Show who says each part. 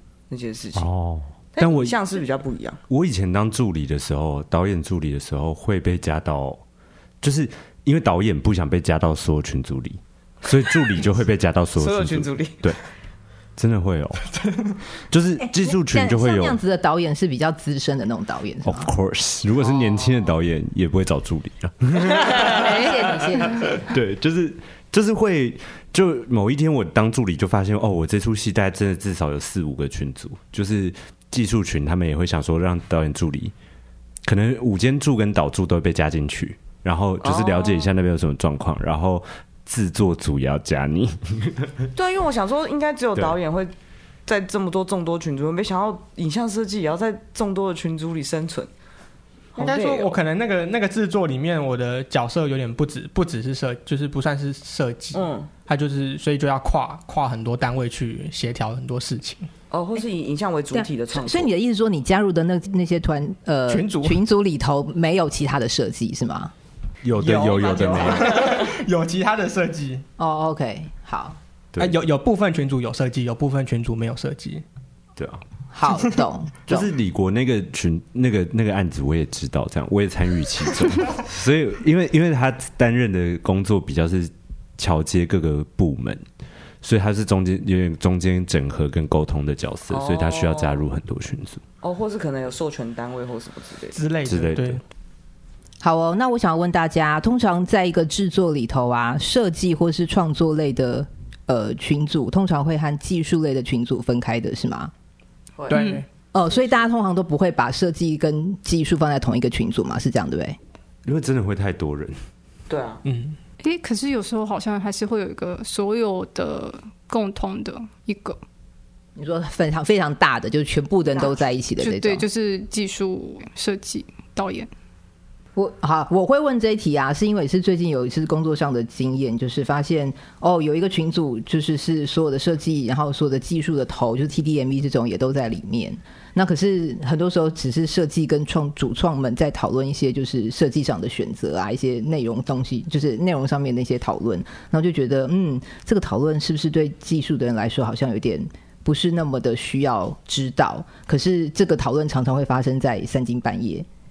Speaker 1: 那些事情。
Speaker 2: 哦，但我
Speaker 1: 像是比较不一样，
Speaker 2: 我以前当助理的时候，导演助理的时候会被加到，就是因为导演不想被加到所有群组里，所以助理就会被加到 所
Speaker 1: 所
Speaker 2: 有
Speaker 1: 有
Speaker 2: 群
Speaker 1: 群
Speaker 2: 组。
Speaker 1: 组里
Speaker 2: 真的会哦，就是技术群就会
Speaker 3: 哎像
Speaker 2: 有
Speaker 3: 那。
Speaker 2: 哦
Speaker 3: 样子的导演是比较资深的那种导演，是
Speaker 2: Of
Speaker 3: 吗？
Speaker 2: course，如果是年轻的导演，也不会找助理啊。
Speaker 3: 哎谢谢你，谢谢你。
Speaker 2: 对，就是就是会，就某一天我当助理就发现，哦，我这出戏大概真的至少有四五个群组，就是技术群，他们也会想说让导演助理可能午间助跟导助都会被加进去，然后就是了解一下那边有什么状况，然后制作组也要加你。
Speaker 1: 对啊，因为我想说，应该只有
Speaker 2: 对
Speaker 1: 导演会在这么多众多群组，没想到影像设计也要在众多的群组里生存。好
Speaker 4: 应该说，
Speaker 1: 累哦
Speaker 4: 我可能那个那个制作里面，我的角色有点不止不只是设，就是不算是设计，
Speaker 1: 嗯，
Speaker 4: 它就是所以就要跨跨很多单位去协调很多事情。
Speaker 1: 哦，或是以影像为主体的创作，
Speaker 3: 所以你的意思说，你加入的那那些团呃
Speaker 4: 群组
Speaker 3: 群组里头没有其他的设计是吗？
Speaker 2: 有的有，有的没有。
Speaker 4: 有， 有其他的设计，
Speaker 3: 哦，OK、o k 好，
Speaker 2: 对
Speaker 4: 啊，有有部分群组有设计，有部分群组没有设计。
Speaker 2: 对啊，
Speaker 3: 好懂，
Speaker 2: 就是李国那个群那个那个案子，我也知道，这样我也参与其中。所以，因为因为他担任的工作比较是桥接各个部门，所以他是中间有点中间整合跟沟通的角色，
Speaker 1: 哦
Speaker 2: 所以他需要加入很多群组。
Speaker 1: 哦，或是可能有授权单位或什么之类的。
Speaker 4: 之类的，
Speaker 2: 之类的
Speaker 4: 对，
Speaker 3: 好哦，那我想要问大家，通常在一个制作里头啊，设计或是创作类的呃群组，通常会和技术类的群组分开的是吗？
Speaker 1: 会
Speaker 4: 对、
Speaker 3: 哦，所以大家通常都不会把设计跟技术放在同一个群组嘛，是这样对不对？
Speaker 2: 因为真的会太多人，
Speaker 1: 对啊，
Speaker 4: 嗯，
Speaker 5: 诶，可是有时候好像还是会有一个所有的共同的一个，
Speaker 3: 你说非常非常大的，就是全部的人都在一起的
Speaker 5: 就
Speaker 3: 这种。
Speaker 5: 对，就是技术设计导演。
Speaker 3: 我好，我会问这一题啊，是因为是最近有一次工作上的经验，就是发现哦，有一个群组就是是所有的设计，然后所有的技术的头，就是 TDME 这种也都在里面。那可是很多时候只是设计跟创主创们在讨论一些就是设计上的选择啊，一些内容东西，就是内容上面的一些讨论，然后就觉得嗯，这个讨论是不是对技术的人来说好像有点。不是那么的需要知道，可是这个讨论常常会发生在三更半夜，